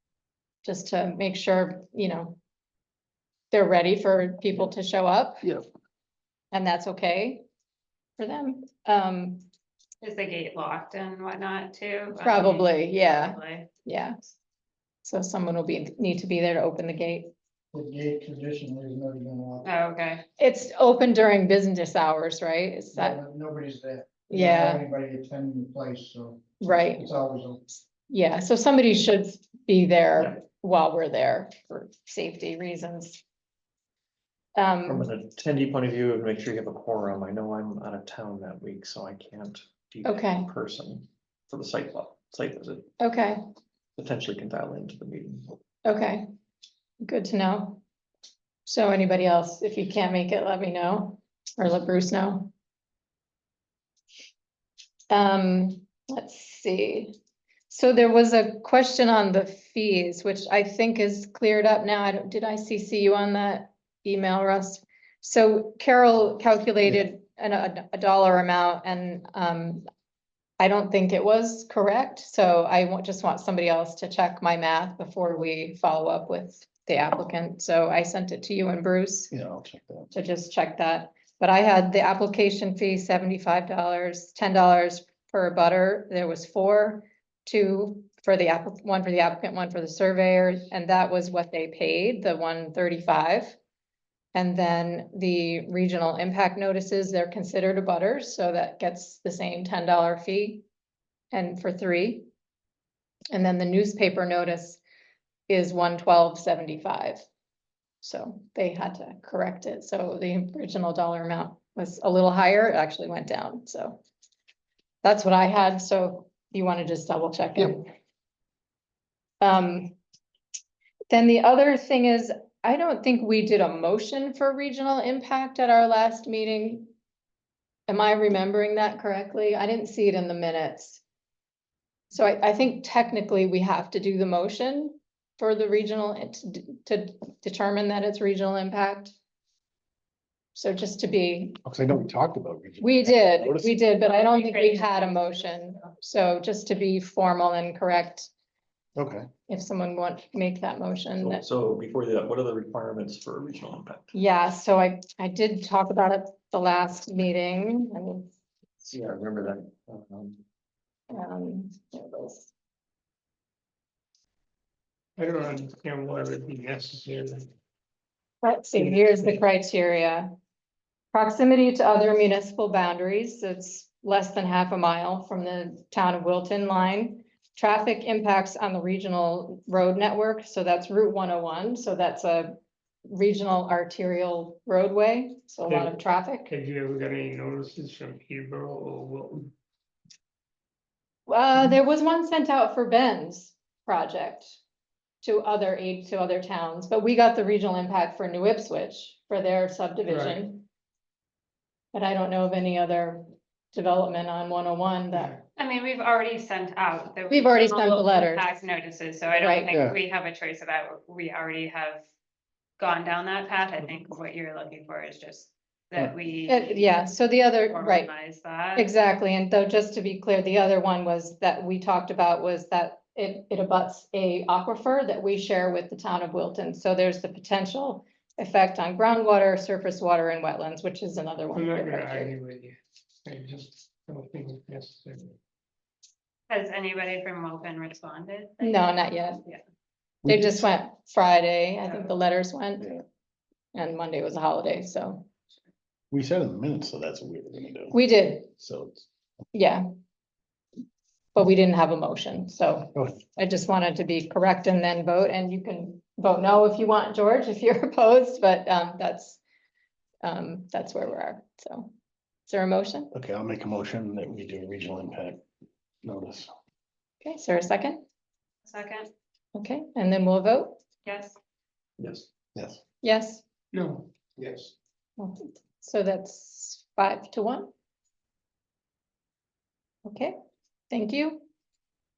Just to make sure, you know, they're ready for people to show up. Yeah. And that's okay for them. Um, Is the gate locked and whatnot too? probably, yeah, Probably. yeah. So someone will be, need to be there to open the gate. The gate traditionally has never been locked. Oh, okay. It's open during business hours, right? Is that, No- Nobody's there. We don't have yeah, Anybody attending the place, so right, it's always open. yeah, so somebody should be there while we're there for safety reasons. From Um, an attendee point of view, and make sure you have a quorum. I know I'm out of town that week, so I can't do that Okay. in person for the site walk, site visit, okay, potentially can dial into the meeting. okay, good to know. So anybody else, if you can't make it, let me know, or let Bruce know. Um, let's see, so there was a question on the fees, which I think is cleared up now, I don't, did I CC you on that email, Russ? So Carol calculated an, a a dollar amount and, um, I don't think it was correct, so I wa- just want somebody else to check my math before we follow up with the applicant, so I sent it to you and Bruce Yeah, I'll check that. to just check that. But I had the application fee seventy-five dollars, ten dollars per butter. There was four. Two for the app, one for the applicant, one for the surveyor, and that was what they paid, the one thirty-five. And then the regional impact notices, they're considered a butter, so that gets the same ten dollar fee. And for three. And then the newspaper notice is one twelve seventy-five. So they had to correct it, so the original dollar amount was a little higher, it actually went down, so. That's what I had, so you want to just double check it. Um. Then the other thing is, I don't think we did a motion for regional impact at our last meeting. Am I remembering that correctly? I didn't see it in the minutes. So I, I think technically we have to do the motion for the regional, to determine that it's regional impact. So just to be, Because I know we talked about. regional we impact. did, I noticed- we did, but I don't think we Great. had a motion. So just to be formal and correct, Okay, if someone want to make that motion, that, So before that, what are the requirements for regional impact? yeah, so I, I did talk about it the last meeting. I mean, Yeah, I remember that. Um, um, there it was. I don't understand why it would be necessary. Let's see, here's the criteria. Proximity to other municipal boundaries, it's less than half a mile from the town of Wilton line. Traffic impacts on the regional road network, so that's Route one oh one, so that's a regional arterial roadway, so a lot of traffic. Have you ever got any notices from Hebrew or Wilton? Mm-hmm. Uh, there was one sent out for Ben's project to other aid, to other towns, but we got the regional impact for New Ipswich for their subdivision. But I don't know of any other development on one oh one that, I mean, we've already sent out. the We've already sent the local letters. impact Notices, so I don't Right. Yeah. think we have a choice about, we already have gone down that path. I think what you're looking for is just that we. Uh, Mm-hmm. yeah, so the other, right, Formalize that. exactly, and though, just to be clear, the other one was that we talked about was that it, it abuts a aquifer that we share with the town of Wilton, so there's the potential effect on groundwater, surface water and wetlands, which is another one. I'm not of the gonna criteria. argue with you. I just don't think it's necessary. Has anybody from Wilton responded? No, not yet. Yeah. We They did just went Friday, I think the letters went. Yeah. And Monday was a holiday, so we said in the minutes, so that's what we were gonna do, we did, so. it's- yeah. But we didn't have a motion, so oh, I just wanted to be correct and then vote, and you can vote no if you want, George, if you're opposed, but um, that's. Um, that's where we are, so. Is there a motion? Okay, I'll make a motion that we do regional impact notice. Okay, is there a second? Second, Okay, and then we'll vote, yes, Yes, Yes, yes, No. Yes. so that's five to one. Okay, thank you.